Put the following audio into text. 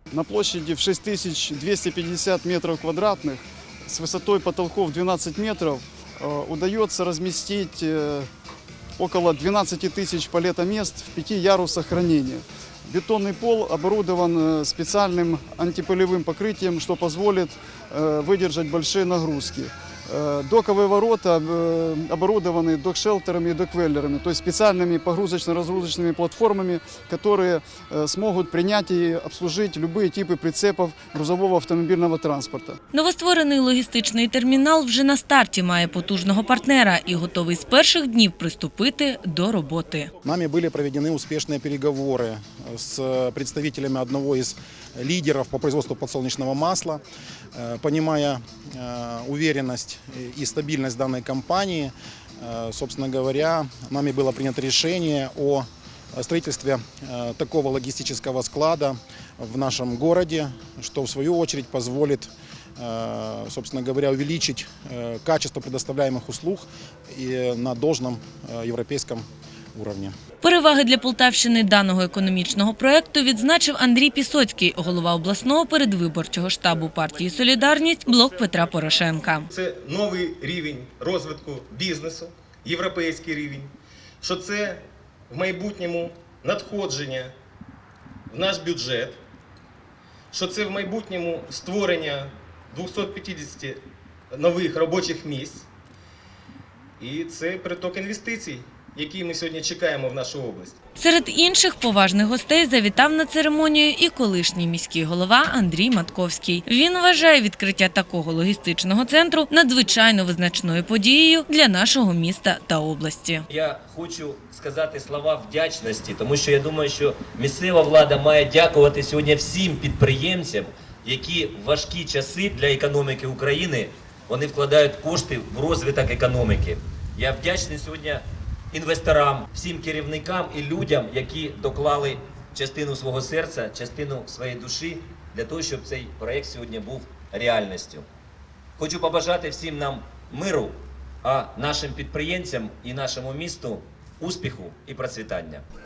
На площаді в 6250 метрів квадратних з висотою потолков 12 метрів э, удається розмістити э, около 12 тысяч палетомест в пяти ярусах хранения. Бетонный пол оборудован э, специальным антипылевым покрытием, что позволит э, выдержать большие нагрузки. Е, Доковые ворота е, оборудованы док-шелтерами и док-веллерами, то есть специальными погрузочно-разгрузочными платформами, которые смогут принять и обслужить любые типы прицепов грузового автомобильного транспорта. Новостворений логістичний термінал вже на старті має потужного партнера і готовий з перших днів приступити до роботи. Нами були проведені успішні переговори з представителями одного із лідерів по производству подсолнечного масла, э, понимая э, уверенность и стабильность данной компании, э, собственно говоря, нами было принято решение о строительстве э, такого логистического склада в нашем городе, что в свою очередь позволит э, собственно говоря, увеличить качество предоставляемых услуг на должном европейском уровне. Переваги для Полтавщини даного економічного проекту відзначив Андрій Пісоцький, голова обласного передвиборчого штабу партії Солідарність блок Петра Порошенка. Це новий рівень розвитку бізнесу, європейський рівень. Що це в майбутньому надходження в наш бюджет, що це в майбутньому створення 250 нових робочих місць. І це приток інвестицій, який ми сьогодні чекаємо в нашу область. Серед інших поважних гостей завітав на церемонію і колишній міський голова Андрій Матковський. Він вважає відкриття такого логістичного центру надзвичайно визначною подією для нашого міста та області. Я хочу сказати слова вдячності, тому що я думаю, що місцева влада має дякувати сьогодні всім підприємцям, які в важкі часи для економіки України вони вкладають кошти в розвиток економіки. Я вдячний сьогодні інвесторам, всім керівникам і людям, які доклали частину свого серця, частину своєї душі для того, щоб цей проект сьогодні був реальністю. Хочу побажати всім нам миру, а нашим підприємцям і нашому місту успіху і процвітання.